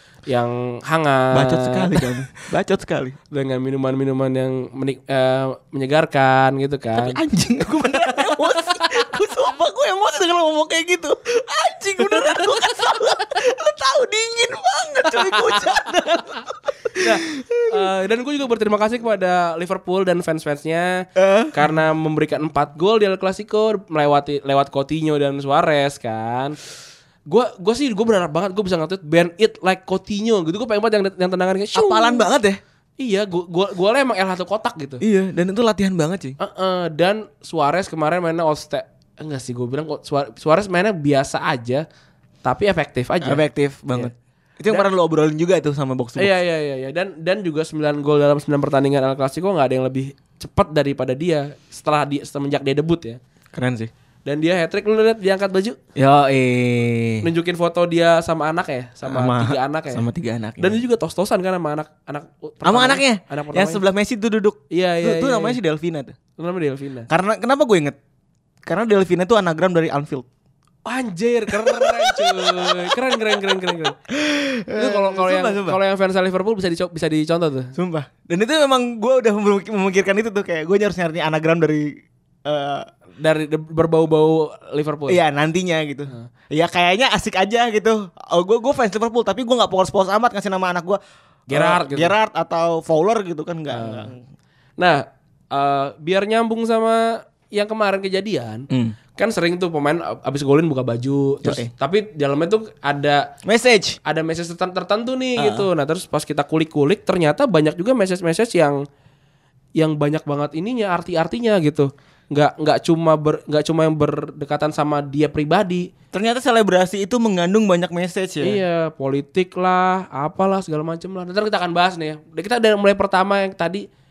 yang hangat. Bacot sekali kamu. Bacot sekali. Dengan minuman-minuman yang menik- eh, menyegarkan gitu kan. Anjing, aku beneran emosi. Aku sumpah gue emosi dengan lo ngomong kayak gitu. Anjing, beneran gue kesel. Lo tahu dingin banget cuy gue cadar. Nah, eh, dan gue juga berterima kasih kepada Liverpool dan fans-fansnya Eh? karena memberikan 4 gol di El Clasico melewati lewat Coutinho dan Suarez kan. Gue gue sih gue berharap banget gue bisa nge band it like Coutinho gitu. Gue pengen banget yang yang tendangan kayak shoo. Apalan banget ya. Iya, gue gue gue lah emang L1 kotak gitu. Iya, dan itu latihan banget cuy. Heeh, dan Suarez kemarin mainnya all step. Enggak sih gue bilang kok Suarez, Suarez mainnya biasa aja tapi efektif aja. Efektif banget. Itu yang pernah lo obrolin juga tuh sama box to box. Iya iya iya iya. dan dan juga 9 gol dalam 9 pertandingan El Clasico nggak ada yang lebih cepat daripada dia setelah dia semenjak dia debut ya. Keren sih. Dan dia hat trick lu lihat dia angkat baju, Yo, eh. nunjukin foto dia sama anak ya, sama, tiga anak ya. Sama tiga anak. iya. Dan dia juga tos-tosan kan sama anak anak sama anaknya. Anak yang pertamanya. sebelah Messi tuh duduk. Iya, Tuh- iya. tuh iya, namanya iya. si Delvina tuh. namanya Delvina. Karena kenapa gue inget? Karena Delvina tuh anagram dari Anfield. Anjir, keren cuy. Keren keren keren keren. keren. Itu kalau kalau yang Sumpah, sumpah. kalau yang fans Liverpool bisa dico- bisa dicontoh tuh. Sumpah. Dan itu memang gue udah memik- memikirkan itu tuh kayak gue harus nyari anagram dari eh, Dari de- berbau-bau Liverpool. Iya nantinya gitu. Ya kayaknya asik aja gitu. Oh, gue gue fans Liverpool tapi gue nggak polos-polos amat ngasih nama anak gue Gerrard gitu. Gerard atau Fowler gitu kan nggak. nggak. Nah, eh, biar nyambung sama yang kemarin kejadian, Hmm. kan sering tuh pemain ab- abis golin buka baju, terus Yoi. tapi dalamnya tuh ada Message. ada message terten- tertentu nih gitu. Nah, terus pas kita kulik-kulik ternyata banyak juga message-message yang yang banyak banget ininya arti-artinya gitu. Nggak nggak cuma ber, nggak cuma yang berdekatan sama dia pribadi. Ternyata selebrasi itu mengandung banyak message ya. Iya, politik lah, apalah segala macem lah. Nanti kita akan bahas nih. ya. Kita dari mulai pertama yang tadi